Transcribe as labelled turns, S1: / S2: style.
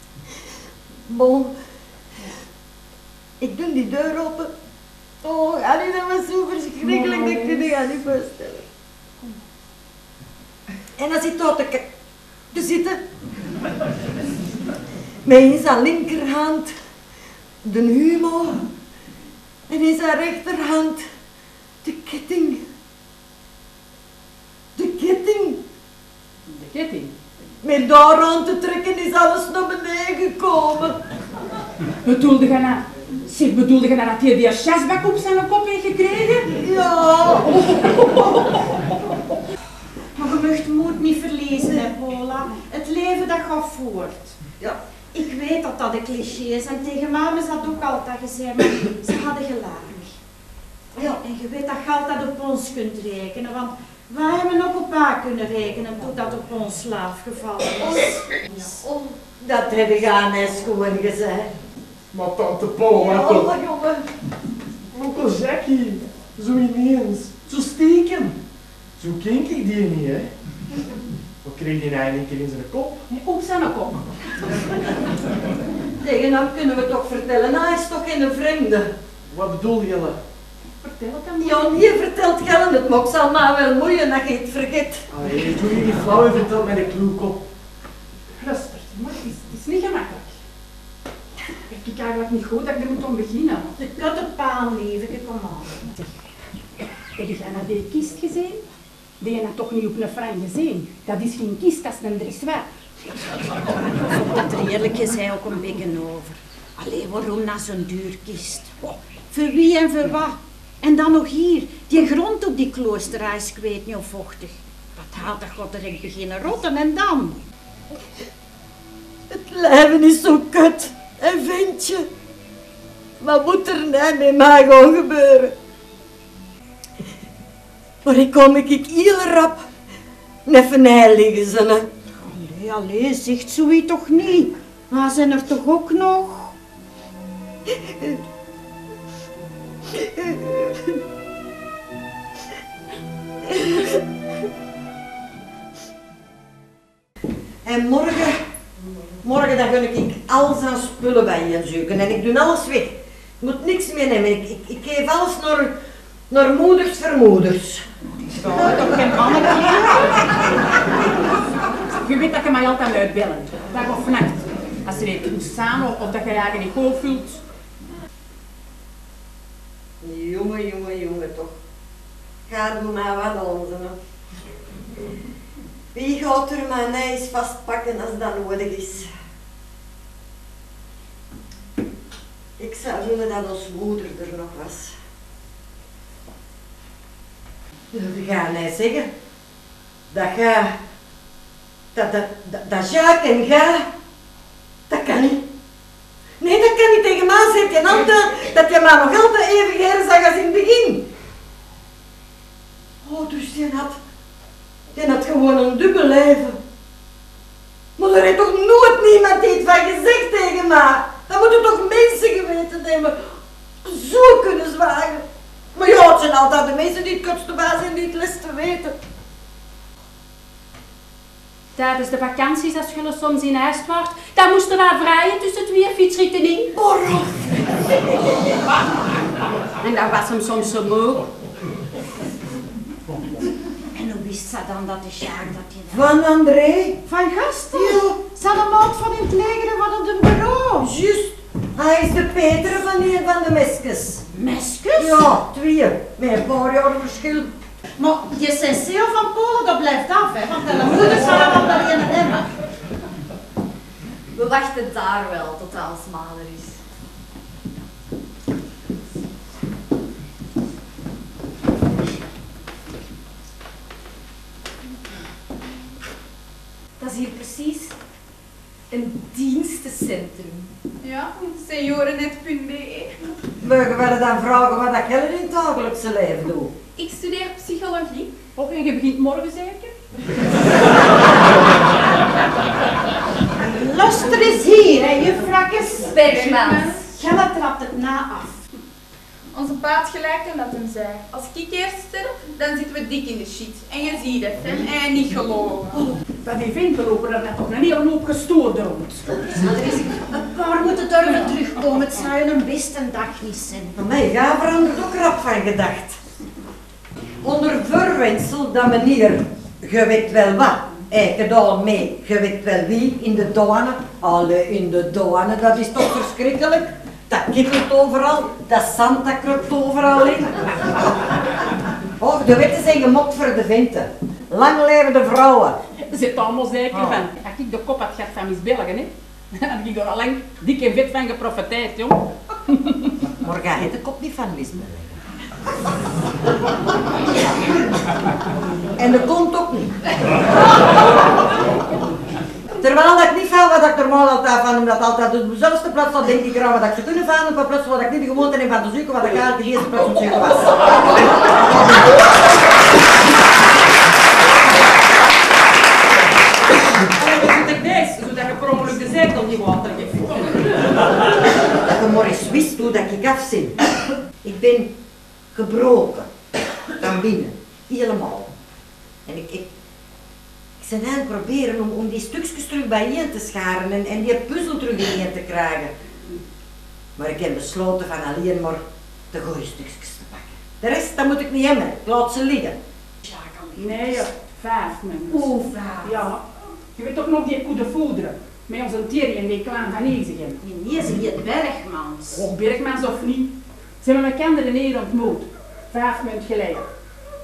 S1: Bon. Ik doe die deur open. Oh, Annie, dat was zo verschrikkelijk, dat kun je je niet voorstellen. En dan zit daar te, k- te zitten. Met in zijn linkerhand de humo. En in zijn rechterhand de ketting. De ketting.
S2: De ketting.
S1: Met daaraan te trekken is alles naar beneden gekomen.
S2: Bedoelde je nou... Zeg, bedoelde je nou dat hij die chasbak op zijn kop heeft gekregen?
S1: Ja.
S3: Maar je mag moed niet verliezen, hè, Paula. Het leven dat gaat voort.
S1: Ja.
S3: Ik weet dat dat een cliché is en tegen mama is dat ook altijd gezegd, maar ze hadden gelijk. Ja, en je weet dat je altijd op ons kunt rekenen, want wij hebben ook op haar kunnen rekenen toen dat op ons slaaf gevallen is.
S1: Oh, dat heb ik aan eens gewoon gezegd.
S4: Maar tante Paula,
S1: Ja,
S4: onkel,
S1: jongen.
S4: onkel Jackie, zo ineens, zo steken. Zo kink ik die niet, hè. Wat kreeg die nou in één keer in zijn kop?
S2: Nee, op zijn kop.
S1: Tegen hem kunnen we toch vertellen, hij is toch geen vreemde.
S4: Wat bedoel je?
S2: Vertel het dan.
S1: Ja, hier vertelt Gellen het, maar ik zal maar wel moeien dat je het vergeet.
S4: Allee, doe je niet flauw en vertelt mij de kloekop.
S2: Rustig, maar het is, het is niet gemakkelijk. Ik kijk eigenlijk niet goed dat ik er moet om beginnen.
S3: De kuttepaal, lieve, kom aan.
S2: Heb jij naar die kist gezien? Die je nou toch niet op een frank gezien? Dat is geen kist, dat is een dressoir.
S3: Dat er eerlijk is hij ook een beetje over. Allee, waarom na zo'n duur kist? Oh, voor wie en voor wat? En dan nog hier, die grond op die kloosterhuis, ik weet niet of vochtig. Dat haalt dat god direct beginnen rotten en dan?
S1: Het leven is zo kut, en vind je? Wat moet er nou met mij gaan gebeuren? Maar ik kom ik heel rap neer liggen, ze.
S3: Allee, allee, zegt zoiets toch niet? Maar zijn er toch ook nog?
S1: En morgen, morgen dan ga ik al zijn spullen bij je zoeken en ik doe alles weg. Ik moet niks meenemen. Ik, ik, ik geef alles naar, naar moeders vermoeders.
S3: Ja, toch geen mannetje?
S2: Je weet dat je mij altijd uitbellen. Dag of nacht. Als er iets moest staan of, dat je je niet goed voelt.
S1: Jongen, jongen, jongen toch. Ga doe maar wat onze. Wie gaat er mijn ijs vastpakken als dat nodig is? Ik zou willen dat ons moeder er nog was. We gaan hij zeggen dat ga, dat, dat, Jacques en ga, dat kan niet. Nee, dat kan niet tegen zeggen. En altijd dat je maar nog altijd even herzag als in het begin. Oh, dus die had, die had gewoon een dubbel leven. Maar er heeft toch nooit niemand van gezegd tegen mij. Dat moeten toch mensen geweten hebben. Zo kunnen zwagen. Maar ja, het zijn altijd de mensen die het kortste bij zijn die het les te weten.
S2: Tijdens de vakanties, als je soms in huis waart, dan moesten wij vrijen tussen twee fietsritten in.
S1: Borrel.
S2: En dat was hem soms zo moe.
S3: En hoe wist ze dan dat de Sjaak dat je
S1: Van André.
S3: Van gasten?
S1: Ja.
S3: Ze maat van in het leger en wat op het bureau.
S1: Juist. Hij is de Peter van een van de meskes.
S3: Meskes?
S1: Ja, twee. Met een paar jaar verschil.
S3: Maar die senseo van Polen, dat blijft af, hè. Want de moeders gaan allemaal een hebben.
S5: We wachten daar wel tot alles maler is. Dat is hier precies een dienstencentrum.
S6: Ja, seniorenet.be.
S1: Mogen we dan vragen wat dat in het dagelijkse leven doet?
S6: Ik studeer psychologie.
S2: Oh, en je begint morgen zeker?
S3: Luister eens hier, hè, juffrakjes.
S5: Bergmans.
S3: Gelle trapt het na af.
S6: Onze paard gelijk dat hem zei. Als ik eerst sterf, dan zitten we dik in de shit. En je ziet het, hè. En niet geloven.
S2: Bij die vinken lopen er net toch een hele hoop gestoorde rond.
S3: Maar er is een paar moeten durven terugkomen. Het zou je een beste dag niet zijn.
S1: Maar mij gaat veranderd ook rap van gedacht. Onder verwensel dat meneer, je weet wel wat, hij gedaan mee, je weet wel wie, in de douane. Alle in de douane, dat is toch verschrikkelijk. Dat kikkelt overal, dat zand dat kruipt overal in. Oh, de wetten zijn gemokt voor de venten. Lang leven de vrouwen.
S2: Zit allemaal zeker
S1: Oh.
S2: van. Als ik de kop had gehad van Miss Belgen, hè, dan had ik er al lang dik en vet van geprofiteerd, jong.
S1: Maar ga je de kop niet van Lisbeth En de kont ook niet. Terwijl dat ik niet van wat ik normaal altijd van, omdat altijd op dezelfde plaats dan denk ik eraan wat ik zou kunnen van, op een plaats wat ik niet de gewoonte heb van te zoeken, wat ik eigenlijk de eerste plaats moet zeggen was.
S2: En dan doe ik deze, zodat je per ongeluk de zetel niet water geeft.
S1: Dat je maar eens wist hoe dat ik afzien. Ik ben gebroken. Van binnen. Helemaal. En ik, ik, ik ben aan het proberen om, om die stukjes terug bijeen te scharen en, en die puzzel terug ineen te krijgen. Maar ik heb besloten van alleen maar de goede stukjes te pakken. De rest, dat moet ik niet hebben. Ik laat ze liggen.
S2: Nee, ja, vijf mensen.
S3: Oeh, vijf.
S2: Ja, je weet toch nog die koe de voederen? Met onze Thierry en die klaan van Ezegem.
S3: Nee, ze heet Bergmans.
S2: Och, Birkmans of niet. Ze hebben mijn kinderen hier ontmoet. Vijf minuten geleden.